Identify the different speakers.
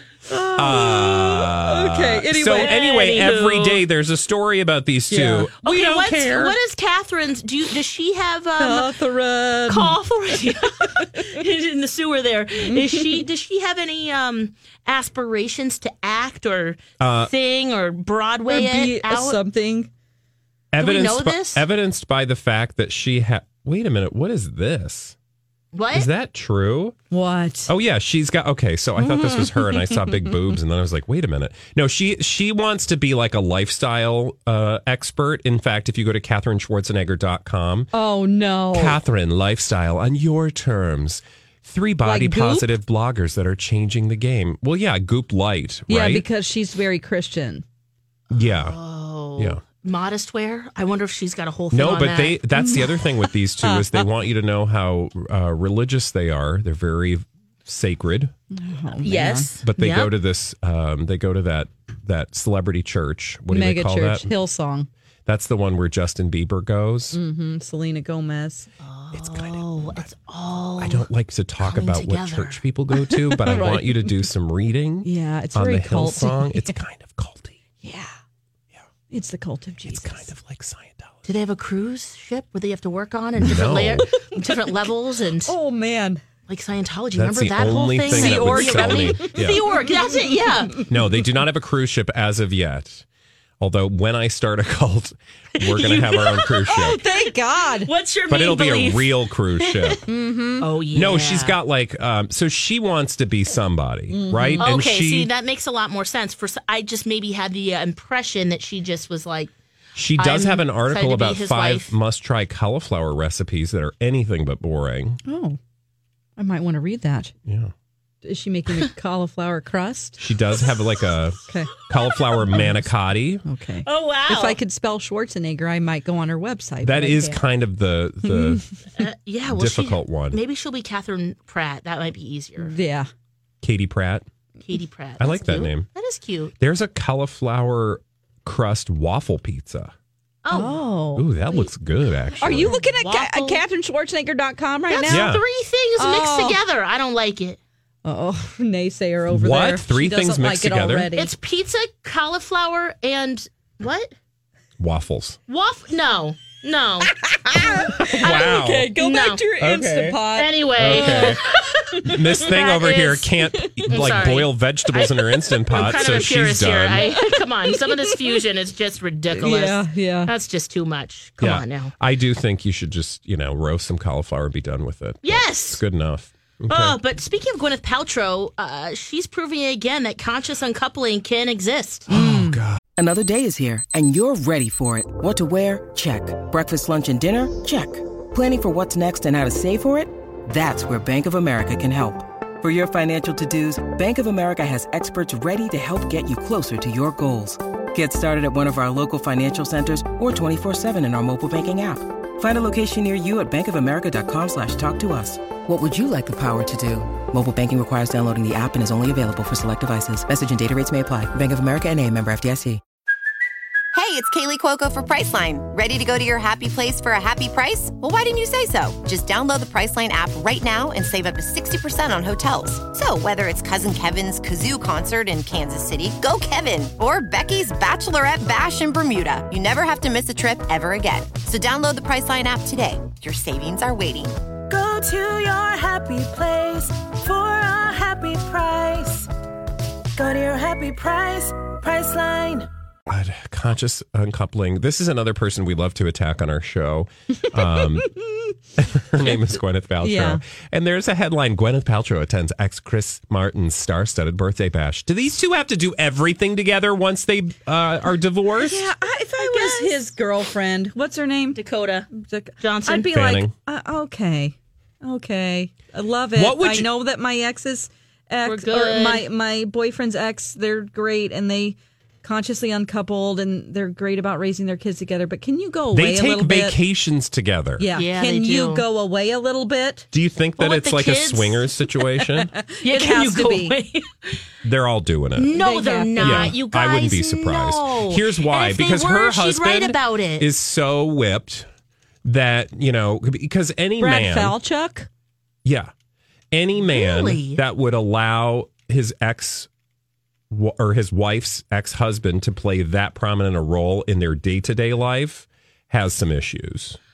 Speaker 1: Oh,
Speaker 2: Uh,
Speaker 3: Okay,
Speaker 2: So
Speaker 3: anyway.
Speaker 2: anyway, every
Speaker 3: Anywho.
Speaker 2: day there's a story about these two.
Speaker 3: Yeah.
Speaker 2: We
Speaker 1: Okay,
Speaker 2: don't
Speaker 1: what's,
Speaker 2: care.
Speaker 1: What is Catherine's? Do you, does she have um,
Speaker 3: Catherine
Speaker 1: Catherine in the sewer? There is she. Does she have any um, aspirations to act or
Speaker 2: Uh,
Speaker 1: sing or Broadway
Speaker 3: Or be
Speaker 1: it out?
Speaker 3: something?
Speaker 2: evidenced,
Speaker 1: know
Speaker 2: by,
Speaker 1: this?
Speaker 2: evidenced by the fact that she had. Wait a minute. What is this?
Speaker 1: What?
Speaker 2: Is that true?
Speaker 3: What?
Speaker 2: Oh yeah, she's got okay, so I thought this was her and I saw big boobs and then I was like, "Wait a minute." No, she she wants to be like a lifestyle uh expert. In fact, if you go to katherineschwarzenegger.com,
Speaker 3: Oh no.
Speaker 2: Catherine lifestyle on your terms. Three body
Speaker 3: Goop?
Speaker 2: positive bloggers that are changing the game. Well, yeah, Goop Light,
Speaker 3: yeah,
Speaker 2: right?
Speaker 3: because she's very Christian.
Speaker 2: yeah.
Speaker 1: Oh,
Speaker 2: Yeah.
Speaker 1: modest wear. I wonder if she's got a whole thing.
Speaker 2: No,
Speaker 1: on
Speaker 2: but
Speaker 1: that.
Speaker 2: they that's the other thing with these two is they want you to know how uh, religious they are. They're very sacred.
Speaker 3: Oh,
Speaker 1: Yes.
Speaker 2: But they
Speaker 1: Yep.
Speaker 2: go to this. Um, they go to that that celebrity church. What do they
Speaker 3: Mega
Speaker 2: call
Speaker 3: church,
Speaker 2: that?
Speaker 3: Hillsong.
Speaker 2: That's the one where Justin Bieber goes.
Speaker 3: Mm-hmm. Selena Gomez.
Speaker 1: It's kind of. Oh, It's all.
Speaker 2: I don't like to talk
Speaker 1: Coming
Speaker 2: about what
Speaker 1: together.
Speaker 2: church people go to, but I
Speaker 3: Right.
Speaker 2: want you to do some reading.
Speaker 3: Yeah, it's
Speaker 2: on
Speaker 3: very
Speaker 2: the
Speaker 3: cult.
Speaker 2: Hillsong. It's kind of culty.
Speaker 3: It's the cult of Jesus. It's kind
Speaker 2: of like Scientology.
Speaker 1: Do they have a cruise ship where they have to work on and different
Speaker 2: No.
Speaker 1: layer, different levels and?
Speaker 3: Oh man,
Speaker 1: like Scientology.
Speaker 2: That's
Speaker 1: Remember
Speaker 2: the
Speaker 1: that whole
Speaker 2: only
Speaker 1: thing?
Speaker 2: thing that would sell me. Yeah.
Speaker 1: The org. That's it. Yeah.
Speaker 2: No, they do not have a cruise ship as of yet. Although when I start a cult, we're going to have our own cruise ship.
Speaker 3: Oh, Thank God. Mm-hmm.
Speaker 1: What's your
Speaker 2: But it'll be a real cruise ship.
Speaker 1: Oh yeah.
Speaker 2: No, she's got like um so she wants to be somebody, Mm-hmm. right?
Speaker 1: Mm-hmm. Okay,
Speaker 2: and she
Speaker 1: see that makes a lot more sense. For s- I just maybe had the uh, impression that she just was like,
Speaker 2: she does
Speaker 1: I'm
Speaker 2: have an
Speaker 1: excited to
Speaker 2: article
Speaker 1: be
Speaker 2: about
Speaker 1: his
Speaker 2: five
Speaker 1: wife.
Speaker 2: must try cauliflower recipes that are anything but boring.
Speaker 3: Oh, I might want to read that.
Speaker 2: Yeah.
Speaker 3: Is she making a cauliflower crust?
Speaker 2: She does have like a
Speaker 3: Okay.
Speaker 2: cauliflower manicotti.
Speaker 3: Okay.
Speaker 1: Oh wow.
Speaker 3: If I could spell Schwarzenegger, I might go on her website.
Speaker 2: That
Speaker 3: but I
Speaker 2: is
Speaker 3: can't. Mm-hmm.
Speaker 2: kind of the the
Speaker 1: uh, yeah, well,
Speaker 2: Difficult
Speaker 1: she,
Speaker 2: one.
Speaker 1: Maybe she'll be Catherine Pratt. That might be easier.
Speaker 3: Yeah.
Speaker 2: Katie Pratt.
Speaker 1: Katie Pratt.
Speaker 2: I like
Speaker 1: That's cute.
Speaker 2: that name.
Speaker 1: That is cute.
Speaker 2: There's a cauliflower crust waffle pizza.
Speaker 1: Oh,
Speaker 3: Oh.
Speaker 2: Ooh, that looks good actually.
Speaker 3: Are you looking at, ca- at
Speaker 1: Waffle.
Speaker 3: KatherineSchwarzenegger.com right
Speaker 1: that's
Speaker 3: now?
Speaker 2: Yeah.
Speaker 1: three things
Speaker 3: Oh.
Speaker 1: mixed together. I don't like it.
Speaker 3: Oh, naysayer over
Speaker 2: What?
Speaker 3: there.
Speaker 2: Three
Speaker 3: She doesn't
Speaker 2: things mixed
Speaker 3: like it
Speaker 2: together?
Speaker 3: already.
Speaker 1: It's pizza, cauliflower, and what?
Speaker 2: Waffles.
Speaker 1: Waffle? No, no.
Speaker 2: Wow.
Speaker 3: okay, go
Speaker 1: No.
Speaker 3: back to your
Speaker 2: Okay.
Speaker 3: Instapot.
Speaker 1: anyway,
Speaker 2: Okay. Miss Thing
Speaker 1: That
Speaker 2: over here
Speaker 1: is-
Speaker 2: can't like
Speaker 1: sorry.
Speaker 2: boil vegetables in her instant pot,
Speaker 1: kind
Speaker 2: so
Speaker 1: of a
Speaker 2: she's
Speaker 1: purist
Speaker 2: done.
Speaker 1: here. I, come on, some of this fusion is just ridiculous.
Speaker 3: Yeah, yeah.
Speaker 1: That's just too much. Come on now.
Speaker 2: I do think you should just, you know, roast some cauliflower and be done with it. It's
Speaker 1: Yes.
Speaker 2: good enough. Okay.
Speaker 1: Oh, but speaking of Gwyneth Paltrow, uh, she's proving again that conscious uncoupling can exist.
Speaker 4: Mm. Another day is here, and you're ready for it. What to wear? Check. Breakfast, lunch, and dinner? Check. Planning for what's next and how to save for it? That's where Bank of America can help. For your financial to-dos, Bank of America has experts ready to help get you closer to your goals. Get started at one of our local financial centers or 24-7 in our mobile banking app. Find a location near you at bankofamerica.com slash talk to us. What would you like the power to do? Mobile banking requires downloading the app and is only available for select devices. Message and data rates may apply. Bank of America and a member FDIC.
Speaker 5: Hey, it's Kaylee Cuoco for Priceline. Ready to go to your happy place for a happy price? Well, why didn't you say so? Just download the Priceline app right now and save up to 60% on hotels. So, whether it's Cousin Kevin's Kazoo concert in Kansas City, go Kevin, or Becky's Bachelorette Bash in Bermuda, you never have to miss a trip ever again. So, download the Priceline app today. Your savings are waiting.
Speaker 6: Go to your happy place for a happy price. Go to your happy price, Priceline.
Speaker 2: God, conscious uncoupling. This is another person we love to attack on our show. Um, her name is Gwyneth Paltrow.
Speaker 3: Yeah.
Speaker 2: And there's a headline Gwyneth Paltrow attends ex Chris Martin's star studded birthday bash. Do these two have to do everything together once they uh, are divorced?
Speaker 3: Yeah, I, if I, was his girlfriend, what's her name?
Speaker 1: Dakota
Speaker 3: Johnson. I'd be
Speaker 2: Fanning.
Speaker 3: like, uh, okay, okay, I love it.
Speaker 2: What would
Speaker 3: I
Speaker 2: you-
Speaker 3: know that my ex's ex,
Speaker 1: We're good.
Speaker 3: or my my boyfriend's ex, they're great and they consciously uncoupled and they're great about raising their kids together. But can you go away
Speaker 2: They
Speaker 3: a
Speaker 2: take
Speaker 3: little bit?
Speaker 2: vacations together.
Speaker 3: Yeah,
Speaker 1: Yeah,
Speaker 3: can
Speaker 1: they
Speaker 3: you
Speaker 1: do.
Speaker 3: go away a little bit?
Speaker 2: Do you think
Speaker 3: But
Speaker 2: that
Speaker 3: with
Speaker 2: it's
Speaker 3: the
Speaker 2: like
Speaker 3: kids-
Speaker 2: a swingers situation?
Speaker 1: Yeah,
Speaker 3: It has to be.
Speaker 2: They're all doing it.
Speaker 1: No,
Speaker 3: They
Speaker 1: they are
Speaker 3: have to.
Speaker 1: not.
Speaker 2: Uh, Yeah,
Speaker 1: you guys,
Speaker 2: I wouldn't be surprised.
Speaker 1: no.
Speaker 2: Here's why:
Speaker 1: And if they
Speaker 2: because
Speaker 1: were,
Speaker 2: her
Speaker 1: she's right
Speaker 2: husband
Speaker 1: about it.
Speaker 2: is so whipped that you know because any
Speaker 3: Brad
Speaker 2: man,
Speaker 3: Falchuk.
Speaker 2: yeah, any man
Speaker 3: Really?
Speaker 2: that would allow his ex w- or his wife's ex husband to play that prominent a role in their day to day life has some issues.